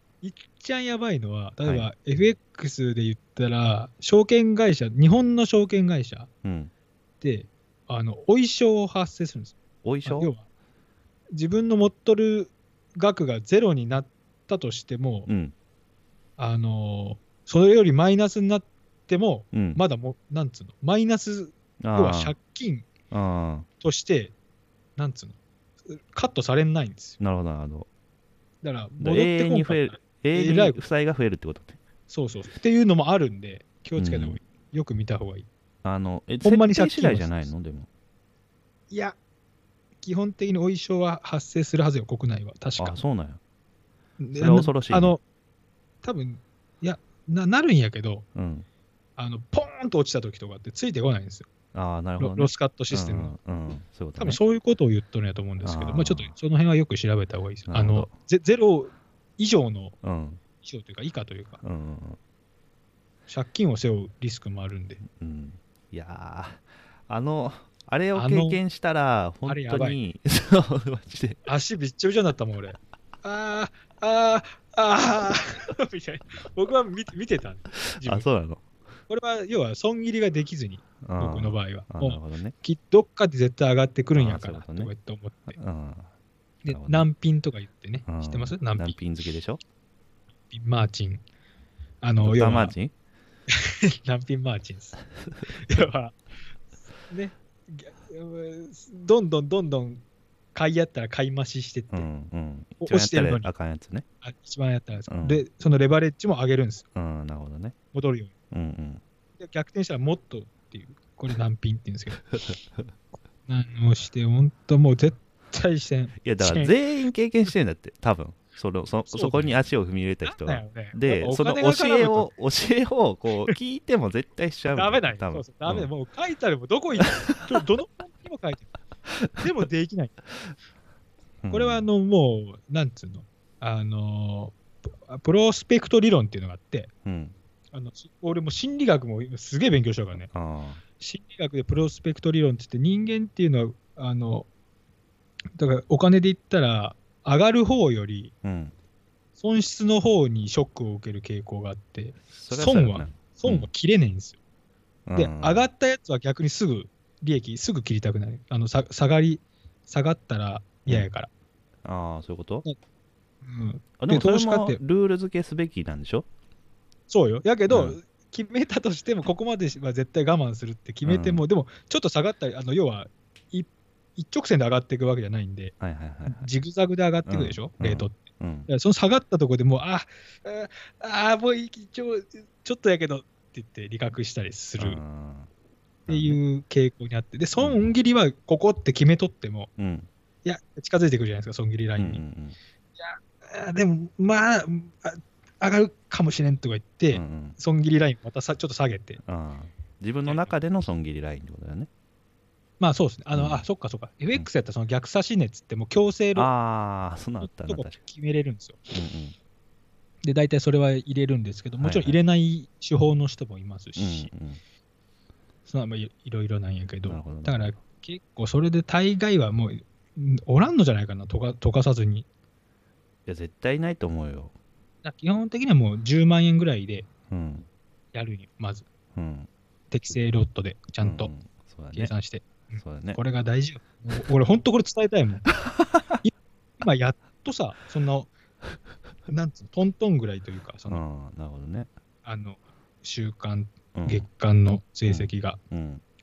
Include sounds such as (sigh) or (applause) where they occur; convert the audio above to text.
いっちゃんやばいのは、例えはば FX で言ったら、証券会社、日本の証券会社うんって、あの、お衣装を発生するんですよ。お衣装要は、自分の持っとる額がゼロになったとしても、うんあのーそれよりマイナスになっても、うんまだも、なんつうの、マイナス、あ要ーは借金あとして、なんつうの、カットされないんですよ。ーなるほどなるほだから、ど戻っ永て遠こにん増かえっる永遠えらいに負債が増えるってことねそうそうそう。っていうのもあるんで、気をつけた方がいい。よく見た方がいい。あのえほんまに設借定次金第じゃないのでもいや、基本的にお衣装は発生するはずよ、国内は。確かあ。そうなんやでそれは恐ろしいねあの、多分いやな、なるんやけど、うんあのポーンと落ちた時とかってついてこないんですよ、ああなるほロど、ね、ロスカットシステムが。うんうんうんそういうこと多ね分そういうことを言っとるんやと思うんですけど、あーまあ、ちょっとその辺はよく調べた方がいいです。なあるほどのゼゼロ以上の、うん以上というか、以下というか、うんうん借金を背負うリスクもあるんで、うんいやーあのあれをあの経験したら本あれや当ばにそうマジで足びっちょびちょになったもん、 (laughs) 俺。あー、あー、あー、みたいな。僕は見見てたんです自あ分。そうなのこれは要は損切りができずに、僕の場合場合あは。ーもなるうほどねきどっかで絶対上がってくるんやからあーとそかうい言うこって思って。うんなでるほど、難品とか言ってねうん、知ってます難何品、品付けでしょマーチン。あドの、要クターはマーチン難品マーチン (laughs) です。要は、ね、ぎゃどんどんどんどん買いやったら買い増ししてって、うんうん。お一番や押っしてるたのらにあかんやつね。あ一番やったらです、うんで、そのレバレッジも上げるんですよ。うん、なるほどね。戻るように。うんうん。で逆転したらもっとっていう、これ難品って言うんです (laughs) けど。何をして、ほんともう絶対してん。いや、だから全員経験してんだって、多分そのそそうだねそこに足を踏み入れた人なんだは。よねでやっ、ぱそおの金教が絡むとえを、教えを、(laughs) こう、聞いても絶対しちゃうもん。ダメだよ。多そ分うそうダメだよ。うんもう書いてあるもんどこ行っても、どの本にも書いてある。でもできない。うんこれはあの、もう、なんつうの、あの、ププロスペクト理論っていうのがあって、うん。あのし俺も心理学も今すげえ勉強したからね。あ心理学でプロスペクト理論って言って、人間っていうのは、あの、だからお金で言ったら、上がる方よりあ。うん。損失の方にショックを受ける傾向があって、それそうや損は損は切れないんですよ。なで、うん上がったやつは逆にすぐ利益、すぐ切りたくなる。あのさ下がり、下がったら嫌やから。ああ、そういうことうんあでも、でそれ投資家もってルール付けすべきなんでしょそうよ。やけど、うん決めたとしても、ここまでは絶対我慢するって決めても、でも、ちょっと下がったり、あの要はい一直線で上がっていくわけじゃないんで、はいはいはいはい。ジグザグで上がっていくでしょ、うんレートって。うんだ。からその下がったところでもう、ああ、あーもういいちょちょっとやけどって言って、利確したりするっあてー。いう傾向にあって、で、損切りはここって決めとっても、うん。いや、近づいてくるじゃないですか、損切りラうイんうンに。んあーでも、まああ、上がるかもしれんとか言っうん。て、うんうん損切りラインまたさちょっと下げて、ああ自分の中での損切りラインってことだよね。まあそうですね、あの、うんあ、そっかそっか、FX やったらその逆差し値っつって、もう強制のああ、そうなったな、と確こか決めれるんですよ。に。うんうんで、大体それは入れるんですけど、もちろんはいはい入れない手法の人もいますし、うんうんそのまあいいろいろなんやけど、なるほどだから結構それで大概はもう、んおらんのじゃないかな、とかとかさずに。いや絶対ないと思うよ。だから基本的にはもう10万円ぐらいでうん。やるに、まず、うん。適正ロットで、ちちゃんとそうだ計ね。算して。そうだね。これが大事よ。もう俺、本当これ伝えたい (laughs) もん。い今、やっとさ、その、なんつうの、トントンぐらいというか、そうんの、なるほどね。あの週間、うん月間の成績が、うん